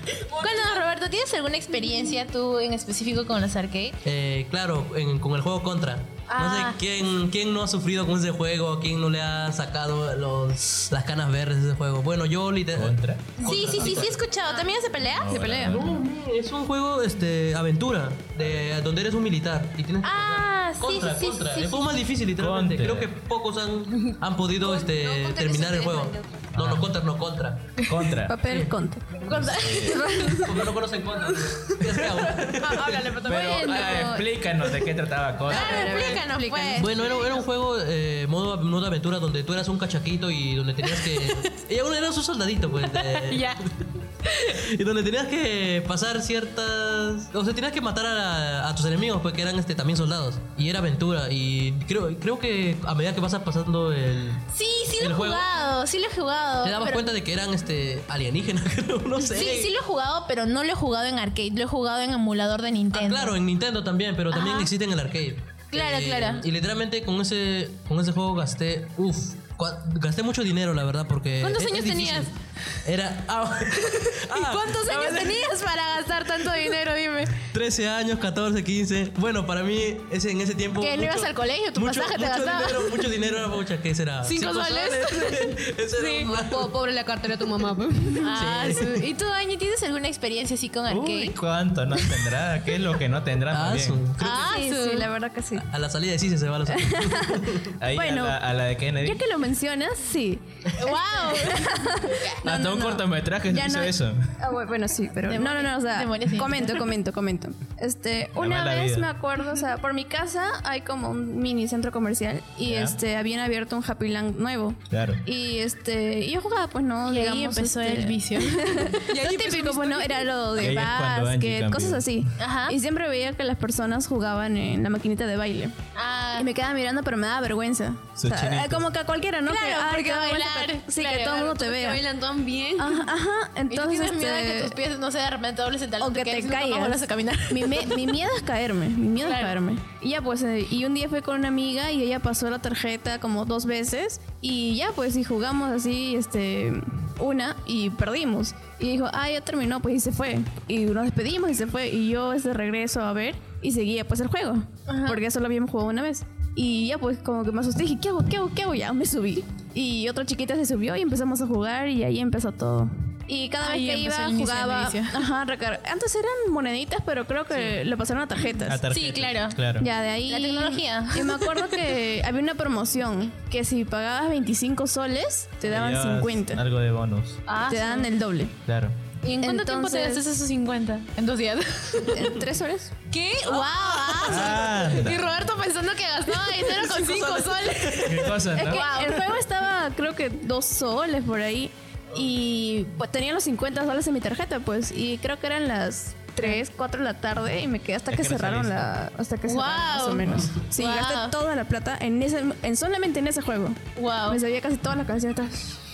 Cuéntanos, Roberto, ¿tienes alguna experiencia tú en específico con los arcades? Eh, claro, en- con el juego Contra. Ah. No sé quién, quién no ha sufrido con ese juego, quién no le ha sacado los, las canas verdes de ese juego. Bueno, yo literal. Contra. Sí, sí, sí, sí, he escuchado. ¿También Ah, se pelea? Se pelea. Es un juego este, aventura, de, donde eres un militar y tienes que Ah, sí, contra, sí, sí, contra. sí, el sí, juego más difícil, literalmente. Contra. Creo que pocos han, han podido este, no, Contra que terminar se el juego. dejan No, Ah. no, contra, no, contra. Contra. Papel contra. Porque no conocen contra. Ya se acabó. pues, Pero ah, explícanos de qué trataba Contra. Claro, explícanos, pues. Bueno, era, era un juego eh, modo, modo aventura donde tú eras un cachaquito y donde tenías que. Era un- eras un soldadito, pues. de- Y donde tenías que pasar ciertas. O sea, tenías que matar a, a tus enemigos, pues que eran este, también soldados. Y era aventura. Y creo, creo que a medida que vas pasando el. Sí, sí ¿El lo he juego? jugado, sí lo he jugado. Te dabas Oh, pero- cuenta de que eran este alienígenas, creo, no sé. Sí, sí lo he jugado, pero no lo he jugado en arcade, lo he jugado en emulador de Ah, Nintendo. claro, en Nintendo también, pero también Ajá. existe en el arcade. Eh, Claro, claro. Y literalmente con ese, con ese juego gasté, uff, gasté mucho dinero, la verdad, porque. e, ¿Cuántos es- es años difícil. tenías? Era. ah, ah, ¿Cuántos años tenías para gastar tanto dinero? Dime. 13 años, 14, 15. Bueno, para mí ese, en ese tiempo. Que no ibas al colegio, tu mucho, pasaje te mucho gastaba. dinero, mucho dinero era pucha, ¿qué será? Cinco ¿Cinco soles? Ese era un plan. Po- Pobre la cartera de tu mamá. pues. Ah, Sí. su- ¿Y tú, Añi, tienes alguna experiencia así con Uy, arcade? ¿cuánto no tendrá? ¿Qué es lo que no tendrá Ah, también? su- creo- Ah, Sí, su- sí, la verdad que sí. A la salida de sí se va a los. Ahí Bueno. a, la, a la de Kennedy. Ya que lo mencionas, sí. ¡Wow! Hasta un cortometraje se Ya hizo no- eso. Ah, bu- bueno, sí, pero. No, no, no, o sea. Demonios sin- Comento, comento, comento. Este, La una mala vez vida. me acuerdo, o sea, por mi casa hay como un mini centro comercial y Ya. este, habían abierto un Happy Land nuevo. Claro. Y este, y yo jugaba, pues no, Y digamos. ahí empezó este, el vicio. Lo típico, pues no, era lo de Ahí es cuando Angie básquet, cambió. cosas así. Ajá. Y siempre veía que las personas jugaban en la maquinita de baile. Ah, Y me quedaba mirando, pero me daba vergüenza. eh, Sus chinitos. como que a cualquiera, ¿no? Claro, que, ah, porque que da vergüenza, bailar, pero- Sí, que claro, todo el mundo te Que vea. bailan tan bien. Ajá, ajá. Entonces, Entonces, ¿Y tú tienes miedo de que este, tus pies, no sé, de repente dobles en tal o que te nunca más vuelvas caigas. a caminar. Mi, me- mi miedo es caerme, mi miedo Claro. es caerme. Y ya pues, eh, y un día fui con una amiga y ella pasó la tarjeta como dos veces y ya pues, y jugamos así, este, una y perdimos. Y dijo, ah, ya terminó, pues, y se fue. Y nos despedimos y se fue. Y yo, este, regreso a ver y seguía pues el juego, Ajá. porque solo habíamos jugado una vez. Y ya pues como que me asusté, dije, ¿qué hago? ¿Qué hago? ¿Qué hago? Ya me subí. Y otra chiquita se subió y empezamos a jugar y ahí empezó todo. Y cada Ahí vez que empezó iba, el inicio del jugaba. vicio. Ajá, recar- Antes eran moneditas, pero creo que lo pasaron a tarjetas. A tarjeta, Sí, Ah, claro. claro. Ya, de ahí. La tecnología. Yo me acuerdo que había una promoción que si pagabas 25 soles, te daban Llevas 50. Algo de bonus. Ah, Te dan el doble. Claro. ¿Y en cuánto tiempo te Entonces- gastas esos 50? En dos días. ¿En Eh, ¿Tres horas? ¿Qué? ¡Wow! Ah, Y Roberto pensando que gastaba dinero con 5 soles. qué cosa, Es ¿no? que el juego estaba, creo que dos soles por ahí. Y pues, tenía los 50 soles en mi tarjeta, pues. Y creo que eran las 3, 4 de la tarde. Y me quedé hasta Es que, que no cerraron saliste. la. Hasta que cerraron, Wow. más o menos. Sí, Wow. gasté toda la plata en ese, en solamente en ese juego. ¡Wow! Me sabía casi todas las canciones. todas.